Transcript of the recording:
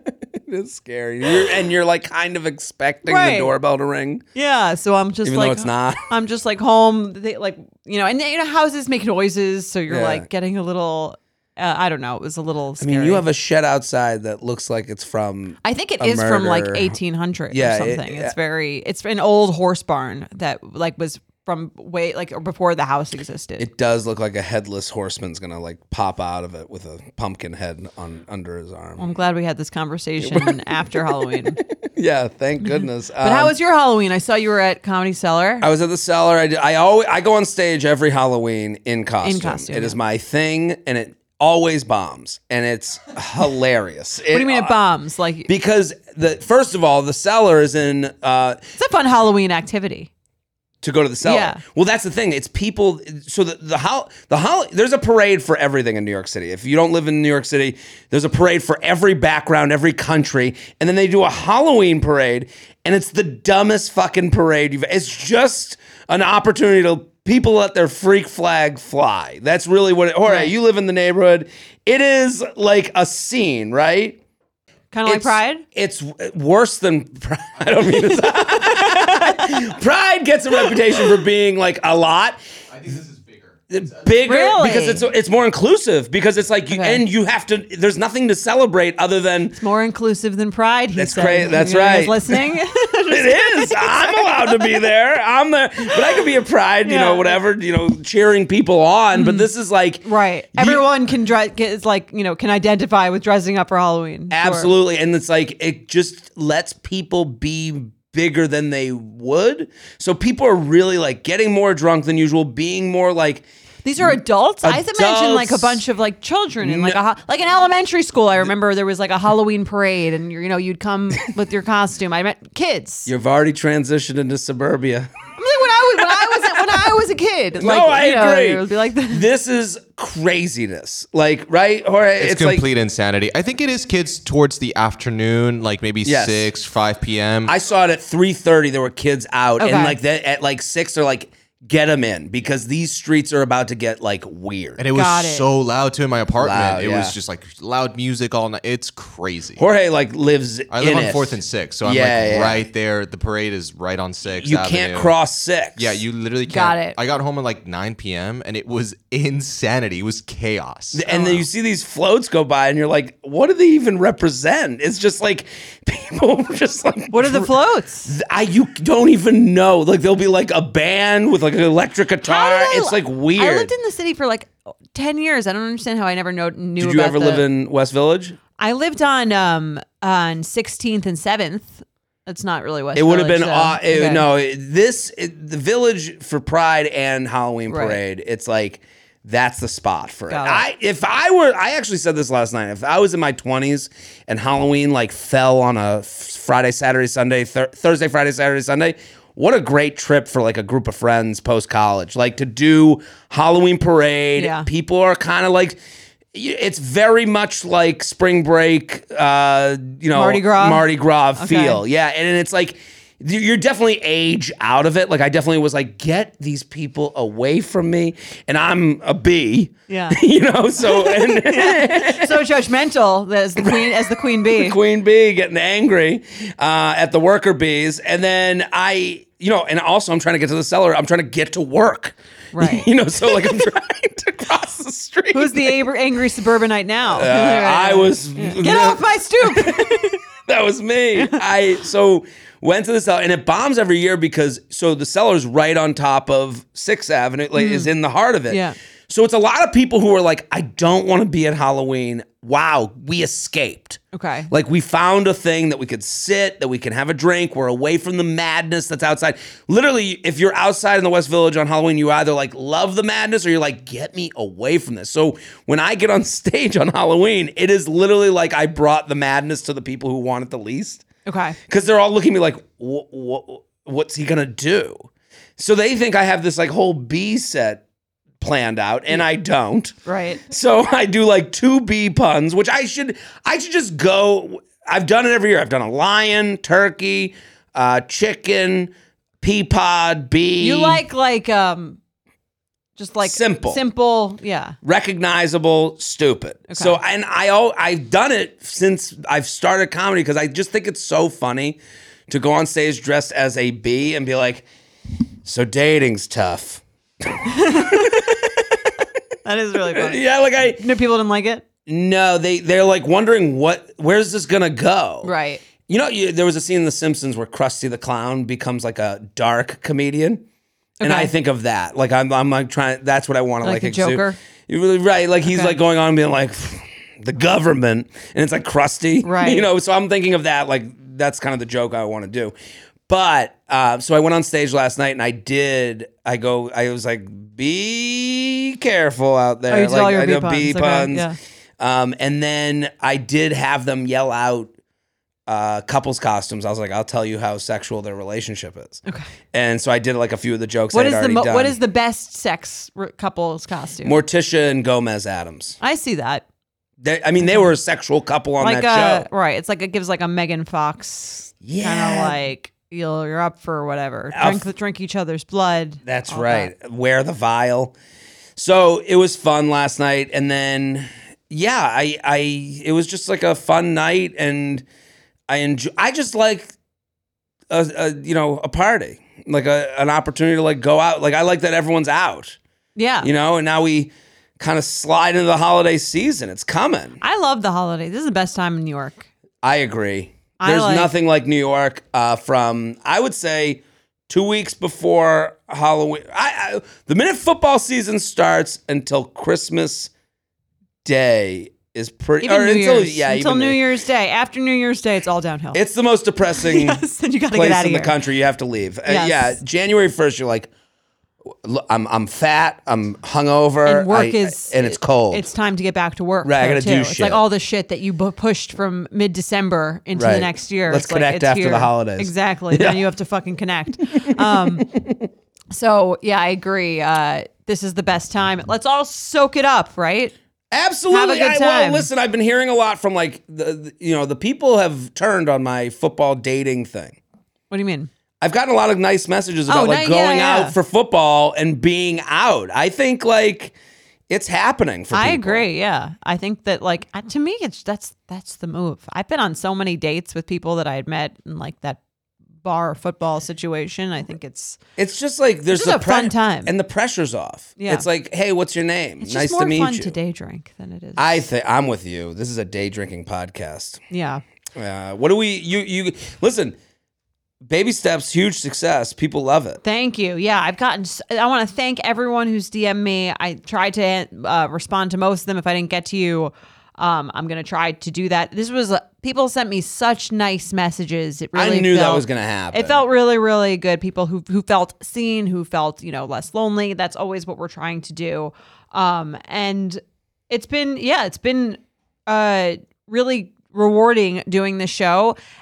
it's scary. You're, and you're like kind of expecting the Right. doorbell to ring, yeah, so I'm just even like, though it's not. I'm just like home, they, like you know, and you know, houses make noises, so you're Yeah. like getting a little. Uh, I don't know. It was a little. I Scary. mean, you have a shed outside that looks like it's from. I think it a is from like murder. 1800 Yeah, or it- something. yeah. it's very. It's an old horse barn that like was from way like before the house existed. It does look like a headless horseman's gonna like pop out of it with a pumpkin head on under his arm. I'm glad we had this conversation after um, Halloween. yeah, thank goodness. But how was your Halloween? I saw you were at Comedy Cellar. I was at the cellar. I, did- I always I go on stage every Halloween in costume. costume, It is yeah. my thing, and it always bombs, and it's hilarious. uh, what do you mean it bombs? Like it's Because the first of all, the cellar is in uh, a fun Halloween activity. to go to the cellar. Yeah. Well, that's the thing. It's people. So the the how the how there's a parade for everything in New York City. If you don't live in New York City, there's a parade for every background, every country, and then they do a Halloween parade, and it's the dumbest fucking parade you've. It's just an opportunity to people let their freak flag fly. That's really what. It, Jorge, you live in the neighborhood. It is like a scene, right? Kind of like Pride. It's w- worse than Pride. I don't mean to say- Pride gets a reputation for being like a lot I think this is bigger. bigger Really? because it's it's more inclusive because it's like you, Okay. and you have to there's nothing to celebrate other than More inclusive than Pride. He That's said. great. That's You guys right. Listening. it is. I'm allowed to be there. I'm there, but I could be a pride, you Yeah. Mm-hmm. know, whatever, you know, cheering people on. But this is like Right. Everyone can dress. Is like you know can identify with dressing up for Halloween. Sure. Absolutely. And it's like, it just lets people be bigger than they would. So people are really like getting more drunk than usual, being more like, These are adults. I had mentioned like a Adults. bunch of like children in like a ho- like an elementary school. I remember there was like a Halloween parade, and you're, you know you'd come with your costume. I met kids. you've already transitioned into suburbia. I'm like when I was when I was when I was a kid. Like, no, I you know, agree. It would be like that. this is craziness. Like, right? Or it's, It's, like, complete insanity. I think it is kids towards the afternoon, like maybe Yes. six, five p.m. I saw it at 3.30. There were kids out. And Okay. like that at like six, they're like, get them in because these streets are about to get like weird. and it was Got it. so loud too in my apartment. Loud, it yeah. was just like loud music all night. It's crazy. Jorge like lives I live in on it. fourth and sixth, so I'm Yeah, like yeah. right there. The parade is right on sixth. You can't Avenue. cross six. Yeah, you literally can't. Got it. I got home at like 9 p.m. and it was insanity. It was chaos. and Oh. then you see these floats go by and you're like what do they even represent it's just like people were just like What are the floats? I you don't even know like there'll be like a band with like an electric guitar How did I- it's like weird I lived in the city for like ten years. I don't understand how I never know, knew. did you about ever the- live in West Village I lived on um on Sixteenth and Seventh. That's not really West. it would have Village, been though. aw- it- Okay. no it- this it- the village for pride and halloween Right. parade it's like that's the spot for it. Got it. I if I were I actually said this last night. If I was in my 20s and Halloween like fell on a f- Friday, Saturday, Sunday, thur- Thursday, Friday, Saturday, Sunday, what a great trip for like a group of friends post college. Like to do Halloween parade. Yeah. People are kind of like y- it's very much like spring break uh you know Mardi Gras? Mardi Gras feel. Yeah, and, and it's like you- you're definitely age out of it. Like I definitely was like, get these people away from me, and I'm a bee. Yeah. you know. So and so judgmental as the queen as the queen bee. queen bee getting angry uh, at the worker bees, and then I, you know, and also I'm trying to get to the cellar. I'm trying to get to work. Right. you know, so like I'm trying to cross the street. Who's the ab- angry suburbanite now? Uh, I was Get off my stoop. that was me. I so went to the cellar and it bombs every year because so the cellar's right on top of Sixth Avenue, like is in the heart of it. Yeah. So it's a lot of people who are like, I don't want to be at Halloween. Wow, we escaped. okay. Like we found a thing that we could sit, that we can have a drink. We're away from the madness that's outside. Literally, if you're outside in the West Village on Halloween, you either like love the madness or you're like, get me away from this. So when I get on stage on Halloween, it is literally like I brought the madness to the people who want it the least okay. because they're all looking at me like, "Wha- wha- what's he gonna do? So they think I have this like whole B set planned out, and I don't. Right. So I do like two B puns, which I should I should just go. I've done it every year. I've done a lion, turkey, uh, chicken, pea pod, bee. You like like um just like Simple. Simple. Yeah. recognizable, stupid. So and I al- I've done it since I've started comedy because I just think it's so funny to go on stage dressed as a bee and be like, so dating's tough. That is really funny. Yeah, like I No people didn't like it. no, they they're like wondering what where's this gonna go? Right. You know, you, there was a scene in The Simpsons where Krusty the Clown becomes like a dark comedian. And Okay. I think of that. Like I'm I'm like trying that's what I want to like, Like a exude. Joker? You really right. Like he's Okay. like going on and being like the government and it's like crusty. Right. You know, so I'm thinking of that like that's kind of the joke I want to do. But uh, so I went on stage last night and I did I go I was like be careful out there. Oh, you did like all your I bee know puns. bee Okay, puns. yeah. Um, and then I did have them yell out uh, couples costumes. I was like, I'll tell you how sexual their relationship is. Okay. And so I did like a few of the jokes. What I is had the already mo- done. what is the best sex r- couples costume? Morticia and Gomez Adams? I see that. They, I mean, they were a sexual couple on Like uh, that a show. right. It's like it gives like a Megan Fox kind Yeah. of like you'll you're up for whatever. I'll Drink f- drink each other's blood. That's all right. Wear the vial. So it was fun last night, and then yeah, I I it was just like a fun night, and I enjoy. I just like a, a you know a party, like a, an opportunity to like go out. Like I like that everyone's out. Yeah. you know and now we kind of slide into the holiday season it's coming I love the holidays. This is the best time in New York. i agree I there's like- nothing like new york uh, from i would say two weeks before halloween I, I, the minute football season starts until christmas day is pretty Even or New until Year's. yeah until even New New- Year's Day. After New Year's Day, it's all downhill. it's the most depressing yes, and you got to place get out of in here. the country you have to leave. Uh, Yes. yeah, January first, you're like, "Look, I'm I'm fat, I'm hungover, And work I- is and it's cold. It's time to get back to work. Right, I though, gotta too. do It's shit. like all the shit that you bu- pushed from mid December into Right. the next year. Let's It's like, connect it's after the here. holidays. Exactly. Then you have to fucking connect. Um, so yeah, I agree. Uh, this is the best time. Let's all soak it up, right? Absolutely. Have a good I, well, time. listen, I've been hearing a lot from like the, the- you know the people have turned on my football dating thing. What do you mean? I've gotten a lot of nice messages about Oh, like ni- yeah, going yeah. out for football and being out. I think like it's happening for I people. agree. Yeah, I think that like uh, to me, it's that's that's the move. I've been on so many dates with people that I had met in like that bar football situation. I think it's It's just like there's just the a fun time. and the pressure's off. Yeah. It's like, hey, what's your name? it's nice just more to meet fun you. to day drink than it is. I think I'm with you. This is a day drinking podcast. yeah. Uh, what do we you you listen? Baby steps, huge success. People love it. Thank you. Yeah, I've gotten. s- I want to thank everyone who's DM'd me. I tried to uh, respond to most of them. If I didn't get to you, um, I'm gonna try to do that. This was uh, people sent me such nice messages. It really I knew that felt- was gonna happen. It felt really, really good. People who who felt seen, who felt you know less lonely. That's always what we're trying to do. Um, and it's been yeah, it's been uh really rewarding doing the show,